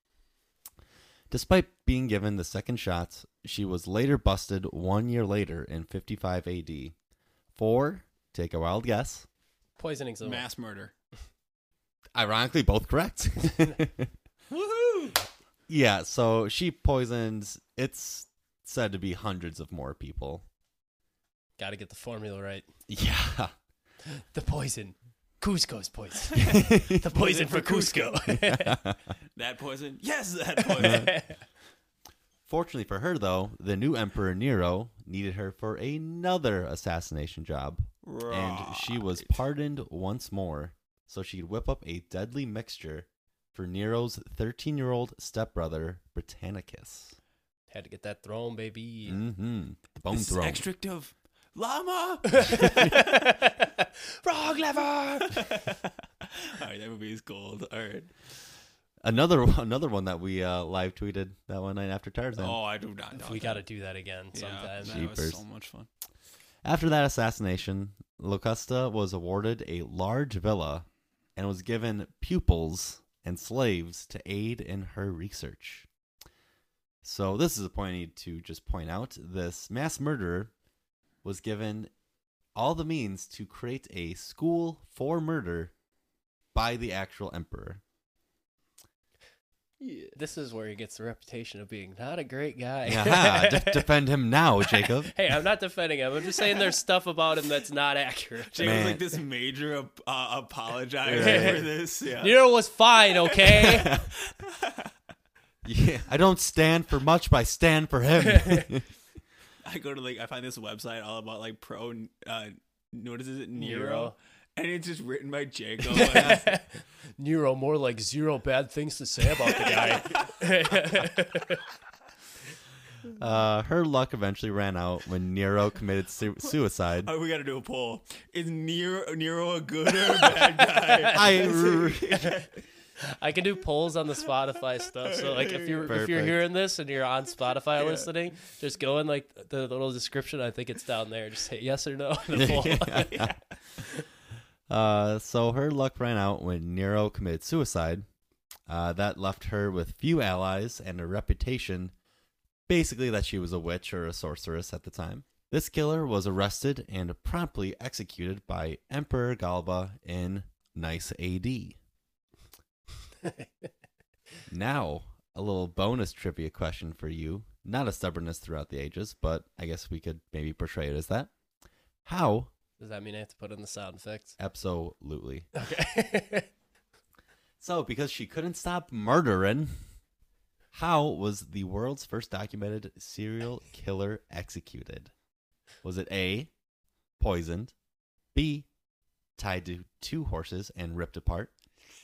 Despite being given the second shot, she was later busted one year later in 55 AD for, take a wild guess, Poisoning someone. Mass murder. Ironically, both correct. Woohoo! yeah, so she poisoned. It's said to be hundreds of more people. Got to get the formula right. Yeah. The poison. Kuzco's poison. the poison for Cusco. That poison? Yes, that poison. Fortunately for her, though, the new Emperor Nero needed her for another assassination job. And she was pardoned once more so she could whip up a deadly mixture for Nero's 13 year old stepbrother, Britannicus. Had to get that throne, baby. Mm-hmm. The bone This is throne. extract of llama. Frog lever. All right, that movie is gold. All right. Another another one that we uh, live tweeted that one night after Tarzan. Oh, I do not know. we got to do that again Yeah, sometime. that was Jeepers. so much fun. After that assassination, Locusta was awarded a large villa and was given pupils and slaves to aid in her research. So, this is a point I need to just point out. This mass murderer was given all the means to create a school for murder by the actual emperor. This is where he gets the reputation of being not a great guy. Aha, de- defend him now, Jacob. hey, I'm not defending him. I'm just saying there's stuff about him that's not accurate. Jake Man. was like this major ap- uh, apologizer Right. for this. Yeah. Nero was fine, okay? Yeah, I don't stand for much, but I stand for him. I go to like I find this website all about like pro uh what is it Nero, Nero. and it's just written by Jacob. Like, Nero, more like zero bad things to say about the guy. Uh, her luck eventually ran out when Nero committed su- suicide. oh, we got to do a poll. Is Nero Nero a good or a bad guy? I I can do polls on the Spotify stuff. So like if you're if you're hearing this and you're on Spotify listening, just go in like the little description. I think it's down there. Just hit yes or no. in the poll. uh, so her luck ran out when Nero committed suicide. Uh, that left her with few allies and a reputation, basically that she was a witch or a sorceress at the time. This killer was arrested and promptly executed by Emperor Galba in Nice AD. now, a little bonus trivia question for you. Not a stubbornness throughout the ages, but I guess we could maybe portray it as that. How? Does that mean I have to put in the sound effects? Absolutely. Okay. So, because she couldn't stop murdering, how was the world's first documented serial killer executed? Was it A, poisoned, B, tied to two horses and ripped apart,